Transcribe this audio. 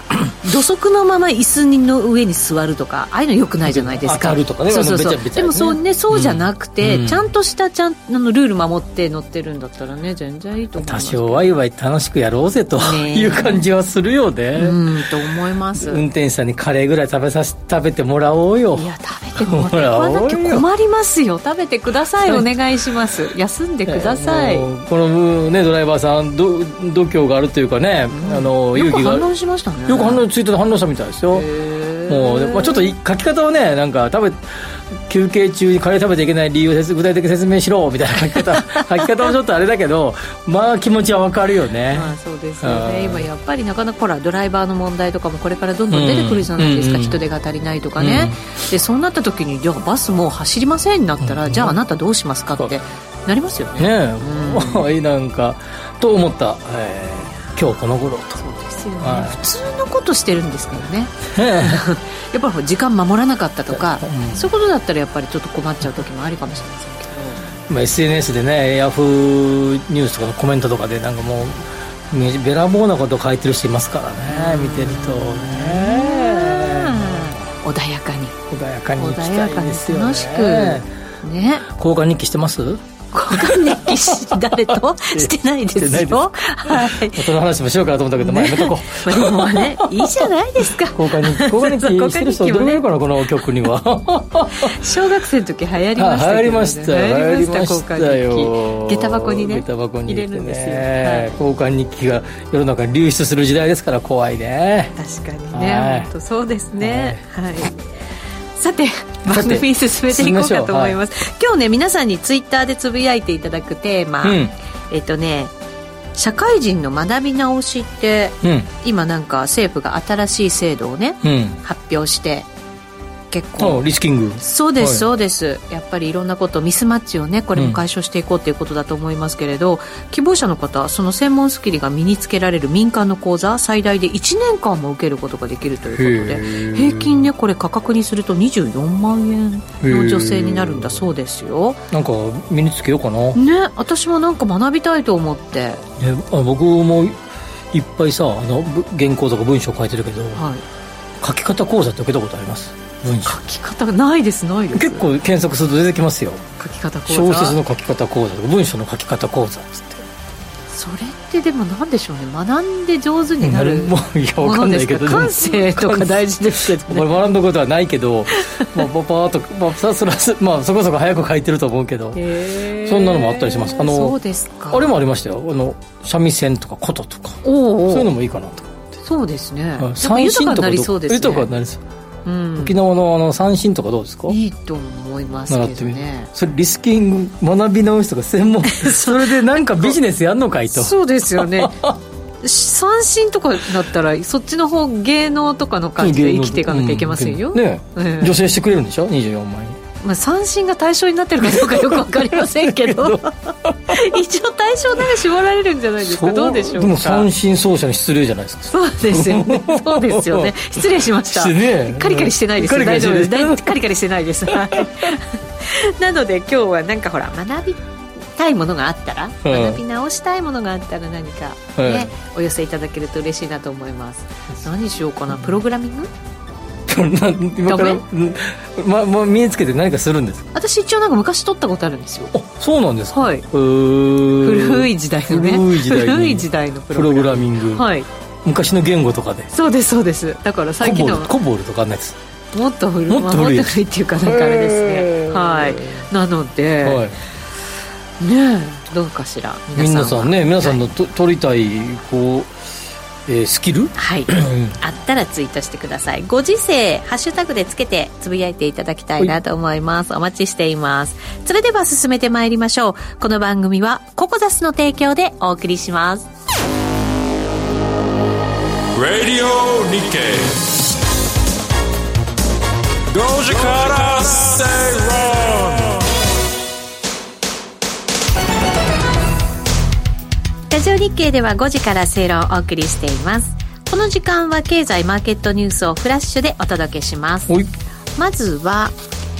土足のまま椅子の上に座るとかああいうのよくないじゃないです当かたるとかねそうそうあそうのべちゃべちゃでもそうねそうじゃなくて、うんちゃんとしたちゃんあのルール守って乗ってるんだったらね全然いいと思いま多す少ワイワイ楽しくやろうぜとねえいう感じはするよね、うんと思います、運転手さんにカレーぐらい食べさせ食べてもらおうよいや食べてもほららわなきゃおいよ困りますよ食べてくださいお願いします休んでください、えーもうこの、ね、ドライバーさんど度胸があるというかね、あのよ勇く気があ反る応しましたねよく反応ツイートで反応したみたいですよへーもう、まあ、ちょっとい書き方をねなんか食べ休憩中にカレー食べていけない理由を説具体的に説明しろみたいな書き 方書き方もちょっとあれだけどまあ気持ちはわかるよね、まあそうですようんね今やっぱりなかなかほらドライバーの問題とかもこれからどんどん出てくるじゃないですか、うん人手が足りないとかね、でそうなった時にじゃあバスもう走りませんになったら、じゃああなたどうしますかってなりますよねね え、なんかと思った、えー今日この頃とそうですよね、はい普通のことしてるんですからね やっぱり時間守らなかったとか、うんそういうことだったらやっぱりちょっと困っちゃう時もあるかもしれませんけどまあ、SNS でね、ヤフーニュースとかのコメントとかで、なんかもう、ねべらぼうなこと書いてる人いますからね、見てるとね、穏やかに穏やかに行き穏たやいかにですよ、ね、楽しくね交換日記してます交換日記し誰 としてないでしてないすですよは大い人の話もしようかなと思ったけど、まあ、やめとこ う。まあでもねいいじゃないですか交換日記交換日記してる人どれぐらいいるかなこの曲には小学生の時流行りましたけどね、あ流行りましたよ流行り流行りまましたしたよ交換日記下駄箱にね下駄箱に入入れれてるんねですよ、はい交換日記が世の中に流出する時代ですから怖いね確かにはねい本当そうですねはい、さて番組さて進めていこうかと思います今日ね皆さんにツイッターでつぶやいていただくテーマ、うんえっとね社会人の学び直しってうん今なんか政府が新しい制度をねうん発表して結構あリスキングそうです、はいそうですやっぱりいろんなことミスマッチをねこれも解消していこうということだと思いますけれど、希望者の方その専門スキルが身につけられる民間の講座最大で1年間も受けることができるということへでー平均でこれ価格にすると24万円の女性になるんだそうですよ、なんか身につけようかな、ね、私もなんか学びたいと思って、えあ僕もいっぱいさあのぶ原稿とか文章書いてるけど、はい、書き方講座って受けたことあります文章書き方がないですないです結構検索すると出てきますよ書き方講座小説の書き方講座とか文章の書き方講座っつってそれってでもなんでしょうね学んで上手になるもういやわかんないけどものですか感性とか大事ですけどね俺学んだことはないけどまあパパーっと、まあ、さそらすまあそこそこ早く書いてると思うけどへーそんなのもあったりしますあのそうですかあれもありましたよあの三味線とか琴とかおうおうそういうのもいいかなとかそうですねやっぱ三豊振かとかになどりそうですね豊かになりそううん沖縄のあの三振とかどうですかいいと思います習けってどみるねそれリスキング学び直しとか専 門それでなんかビジネスやんのかいとそうです よね三振とかだったらそっちの方芸能とかの感じで生きていかなきゃいけませんよ、うんねえええ助成してくれるんでしょ24万円まあ、三振が対象になってるかどうかよくわかりません けど一応対象なら絞られるんじゃないですかどうでしょうかでも三振奏者に失礼じゃないですかそうですよ ね。そうですよね。失礼しました。してねカリカリしてないです。カリカ大リし丈て夫なでいす。大カリカリしてないです。はい なので今日はなんかほら学びたいものがあったら、うん学び直したいものがあったら何かはね、いお寄せいただけると嬉しいなと思います。何しようかな。プログラミング？今から、ダうんまま、見えつけて何かするんですか私一応なんか昔取ったことあるんですよ。あそうなんですかはい。古古い時代のね。古い時代に古い時代のププロロググララミンミング、グ。はい。昔の言語とかでそうですそうです。だからコ最近ボのルコボルとかあんなやつもっと古いもっと古いまあもっと古いっていうかなんかあれですねへーはいなので、はいねえどうかしら皆皆さんさはんね皆さんのと、取りたいこう、えースキルはいあったらツイートしてくださいご時世ハッシュタグでつけてつぶやいていただきたいなと思いますお待ちしていますそれでは進めてまいりましょうこの番組はココザスの提供でお送りします Radio Nikkei. Goji Kara Seiron. ラジオ日経では5時から正論をお送りしていますこの時間は経済マーケットニュースをフラッシュでお届けしますおいまずは